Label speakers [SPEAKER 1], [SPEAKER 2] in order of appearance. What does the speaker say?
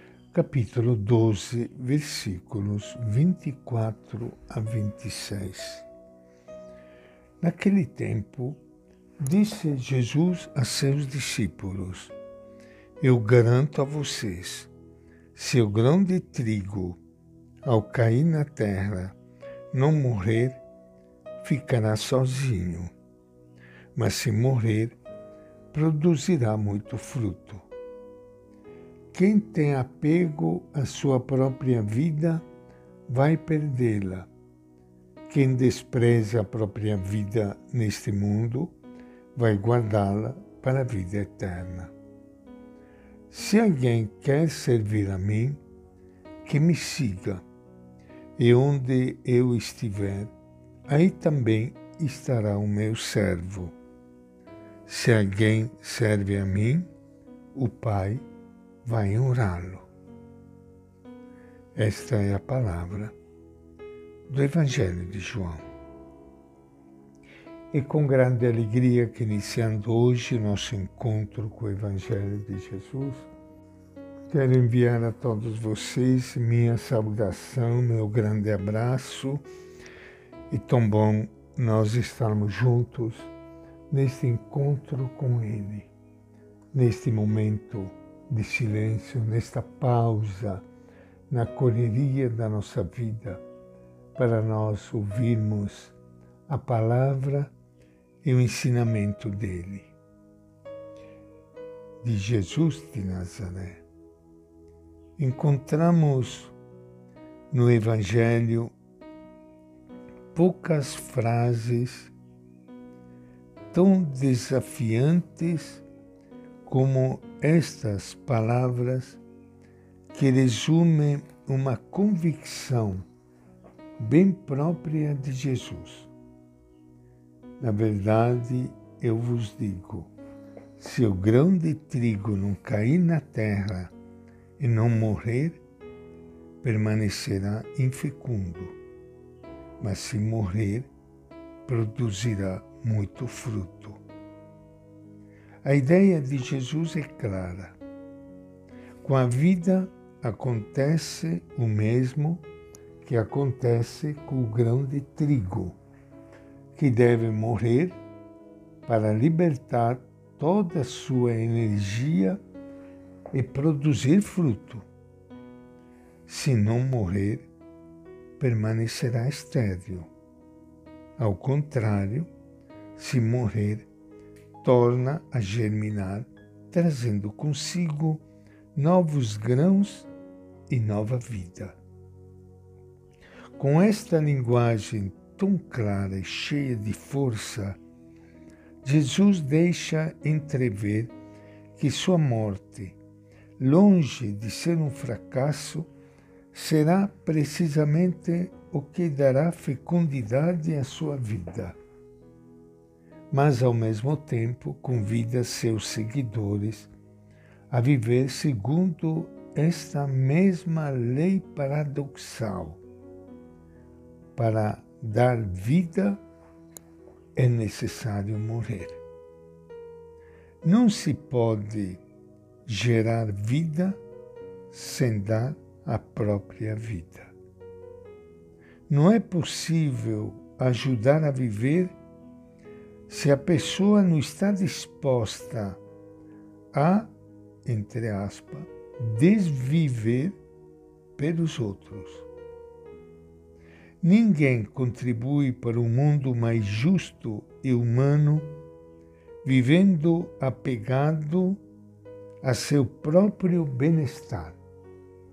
[SPEAKER 1] capítulo 12, versículos 24 a 26. Naquele tempo, disse Jesus a seus discípulos: Eu garanto a vocês, se o grão de trigo, ao cair na terra, não morrer, ficará sozinho. Mas se morrer, produzirá muito fruto. Quem tem apego à sua própria vida vai perdê-la. Quem despreza a própria vida neste mundo vai guardá-la para a vida eterna. Se alguém quer servir a mim, que me siga, e onde eu estiver, aí também estará o meu servo. Se alguém serve a mim, o Pai vai honrá-lo. Esta é a palavra do Evangelho de João. E com grande alegria que iniciando hoje nosso encontro com o Evangelho de Jesus, quero enviar a todos vocês minha saudação, meu grande abraço e tão bom nós estarmos juntos neste encontro com Ele, neste momento de silêncio, nesta pausa na correria da nossa vida, para nós ouvirmos a palavra e o ensinamento dele, de Jesus de Nazaré. Encontramos no Evangelho poucas frases tão desafiantes como estas palavras que resumem uma convicção bem própria de Jesus. Na verdade, eu vos digo: se o grão de trigo não cair na terra e não morrer, permanecerá infecundo, mas se morrer, produzirá muito fruto. A ideia de Jesus é clara. Com a vida acontece o mesmo que acontece com o grão de trigo, que deve morrer para libertar toda a sua energia e produzir fruto. Se não morrer, permanecerá estéril. Ao contrário, se morrer, torna a germinar, trazendo consigo novos grãos e nova vida. Com esta linguagem tão clara e cheia de força, Jesus deixa entrever que sua morte, longe de ser um fracasso, será precisamente o que dará fecundidade à sua vida mas ao mesmo tempo convida seus seguidores a viver segundo esta mesma lei paradoxal. Para dar vida é necessário morrer. Não se pode gerar vida sem dar a própria vida. Não é possível ajudar a viver se a pessoa não está disposta a, entre aspas, desviver pelos outros. Ninguém contribui para um mundo mais justo e humano vivendo apegado a seu próprio bem-estar.